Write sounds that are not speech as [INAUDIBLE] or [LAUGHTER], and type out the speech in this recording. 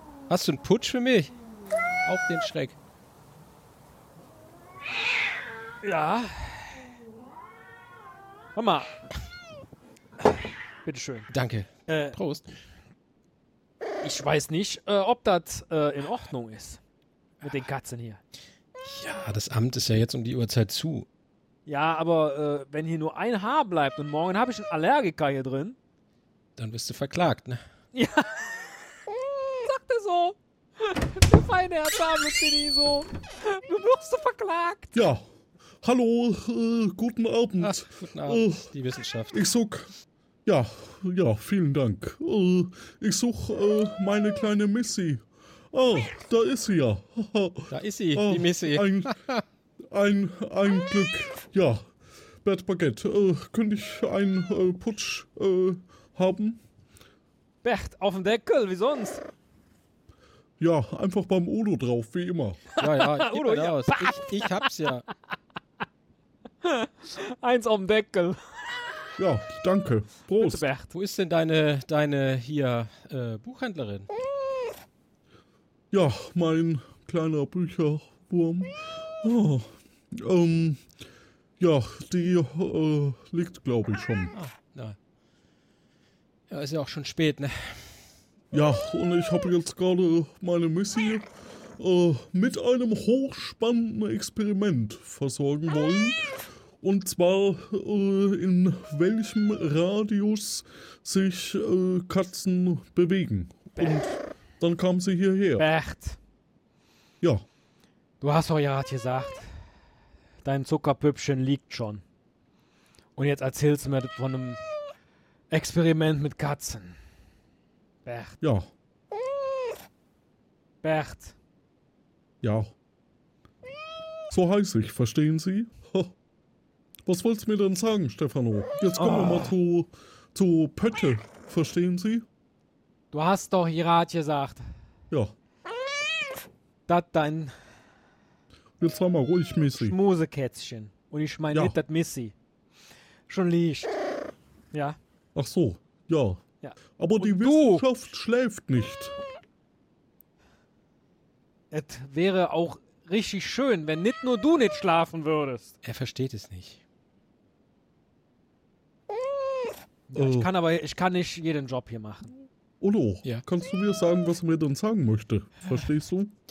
Hast du einen Putsch für mich? Auf den Schreck. Ja. Mama. Bitteschön. Danke. Äh, Prost. Ich weiß nicht, äh, ob das äh, in Ordnung ist. Mit den Katzen hier. Ja, das Amt ist ja jetzt um die Uhrzeit zu. Ja, aber äh, wenn hier nur ein Haar bleibt und morgen habe ich einen Allergiker hier drin. Dann wirst du verklagt, ne? Ja. Sagt er so. [LAUGHS] Der feine Herr Dame so. Du wirst so verklagt. Ja. Hallo, äh, guten Abend. Ach, guten Abend, Oh. die Wissenschaft. Ich such. Ja, ja, vielen Dank. Äh, ich such äh, meine kleine Missy. Ah, da ist sie ja. [LAUGHS] Da ist sie, Oh. Ah, die Missy. [LAUGHS] Ein, ein, ein Glück. Ja. Bert Baguette, äh, könnte ich einen äh, Putsch äh, haben? Bert, auf dem Deckel, wie sonst? Ja, einfach beim Udo drauf, wie immer. Ja, ja, gib Udo, mir ja. raus. Ich, ich hab's ja. Eins auf dem Deckel. Ja, danke. Bitte, Prost. Bert. Wo ist denn deine, deine hier äh, Buchhändlerin? Ja, mein kleiner Bücherwurm. Ah, ähm, ja, die äh, liegt, glaube ich, schon. Na. Ja, ist ja auch schon spät, ne? Ja, und ich habe jetzt gerade meine Missy äh, mit einem hochspannenden Experiment versorgen wollen. Und zwar, äh, in welchem Radius sich äh, Katzen bewegen. Und dann kam sie hierher. Bert, Ja, du hast doch ja gerade gesagt, dein Zuckerpüppchen liegt schon. Und jetzt erzählst du mir von einem Experiment mit Katzen. Bert, ja, Bert. Ja. So heiß ich, verstehen Sie? Ha. Was wollt's mir denn sagen, Stefano? Jetzt kommen Ah. wir mal zu, zu Pötte, verstehen Sie? Du hast doch gerade gesagt, Ja. dass dein Jetzt sei mal ruhig, Missy. Schmusekätzchen, und ich meine Ja. nicht das Missy, schon liegt. Ja, Ach so, ja. ja. Aber die Und du? Wissenschaft schläft nicht. Es wäre auch richtig schön, wenn nicht nur du nicht schlafen würdest. Er versteht es nicht. Ja, Ich Oh. kann aber, ich kann nicht jeden Job hier machen. Udo, Ja. kannst du mir sagen, was er mir denn sagen möchte? Verstehst du?